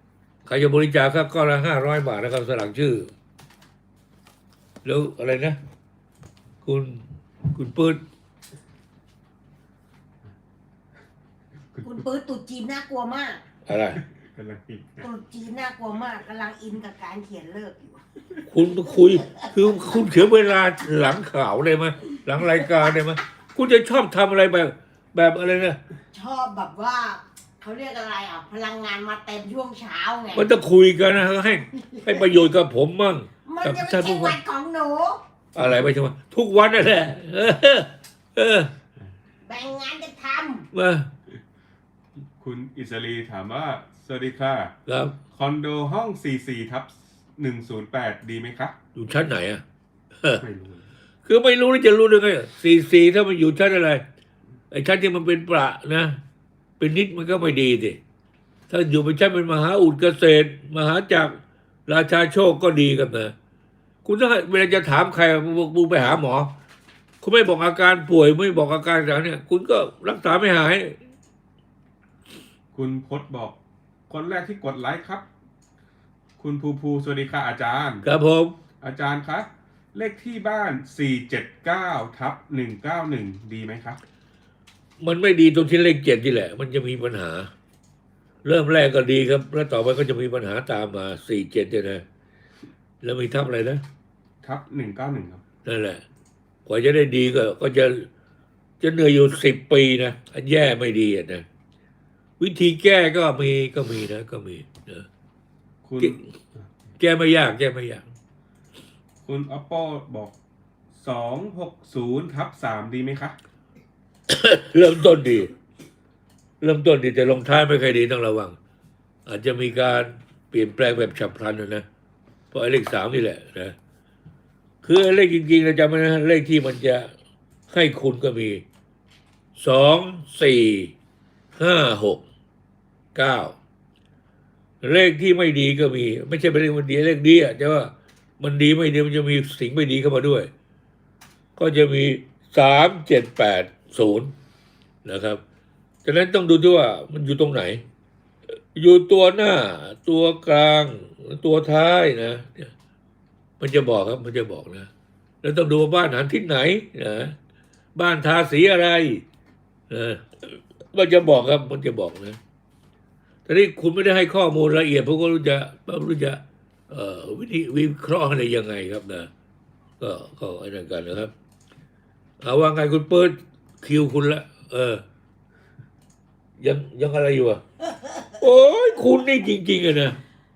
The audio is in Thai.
ใครจะบริจาคก็ก้อนละห้าร้อยบาทนะครับสลักชื่อ แล้วอะไรนะ คุณคุณปืนคุณปื้ดตุดจีนน่ากลัวมาก อะไร กำลังคิดตุดจีนน่ากลัวมากกำลังอินกับการเขียนเลิกอยู่คุณมาคุย คือคุณเขียนเวลาหลังข่าวได้ไหมหลังรายการได้ไหมคุณจะชอบทำอะไรแบบ แบบอะไรนะชอบแบบว่าเขาเรียกอะไรอะ พลังงานมาเต็มช่วงเช้าไง มันต้องคุยกันนะให้ให้ประโยชน์กับผมมั่ง มันจะไม่ท่านผู้ใช่ว่าวันของหนู อะไรไม่ใช่ว่าทุกวันนั่นแหละเออเออแบ่งงานจะทมา คุณอิสรีถามว่าส วัสดีค่ะ ครับ คอนโดห้อง 44ทับ108 ดีไหมคะอยู่ชั้นไหนอะ ไม่รู้ คือไม่รู้แล้วจะรู้ได้ไงสี่สี่ถ้ามันอยู่ชั้นอะไร ไอ้ชั้นที่มันเป็นประนะ เป็นนิดมันก็ไม่ดีสิถ้าอยู่เป็นชั้นเป็นมหาอุดเกษตร มหาจักรราชาโชคก็ดีกันนะคุณถ้าเวลาจะถามใครบอกมึงไปหาหมอ คุณไม่บอกอาการป่วยไม่บอกอาการอะไรเนี่ย คุณก็รักษาไม่หาย คุณพศบอก คนแรกที่กดไลค์ครับ คุณภูภูสวัสดีค่ะอาจารย์ ครับผม อาจารย์คะเลขที่บ้าน 479ทับ191 ดีไหมครับ มันไม่ดีตรงที่เลขเจ็ดนี่แหละ มันจะมีปัญหา เริ่มแรกก็ดีครับ แล้วต่อไปก็จะมีปัญหาตามมาสี่เจ็ดเนี่ยนะ แล้วมีทับอะไรนะ ทับ191 ครับ นั่นแหละ กว่าจะได้ดีก็ ก็จะจะเหนื่อยอยู่สิบปีนะอันแย่ไม่ดีอะนะ วิธีแก้ก็มีก็มีนะก็มีนะคุณที่แก้ไม่ยากแก้ไม่ยาก คุณ oppo บอก260ทับ3ดีไหมคะ เริ่มต้นดี เริ่มต้นดีแต่ลงท้ายไม่ค่อยดีต้องระวัง อาจจะมีการเปลี่ยนแปลงแบบฉับพลันนะนะเพราะไอ้เลขสามนี่แหละนะคือไอ้เลขจริงๆนะจำไว้นะเลขที่มันจะให้คุณก็มีสองสี่ห้าหก เก้าเลขที่ไม่ดีก็มี ไม่ใช่เป็นเลขมันดีเลขดีอะแต่ว่ามันดีไม่ดีมันจะมีสิ่งไม่ดีเข้ามาด้วย ก็จะมีสามเจ็ดแปดศูนย์นะครับฉะนั้นต้องดูด้วยว่ามันอยู่ตรงไหน อยู่ตัวหน้า ตัวกลาง ตัวท้ายนะมันจะบอกครับมันจะบอกนะ แล้วต้องดูว่าบ้านหันทิศไหนนะบ้านทาสีอะไรนะมันจะบอกครับมันจะบอกนะ ทีนี้คุณไม่ได้ให้ข้อมูลละเอียดผมก็รู้จะไม่รู้จะเอ่อวิธีวิเคราะห์อะไรยังไงครับนะก็ก็ไอ้นั่นกันนะครับเอาว่าไงคุณเปิดคิวคุณละเออ ยังยังอะไรอยู่อะโอ้ยคุณนี่จริงๆอะนะ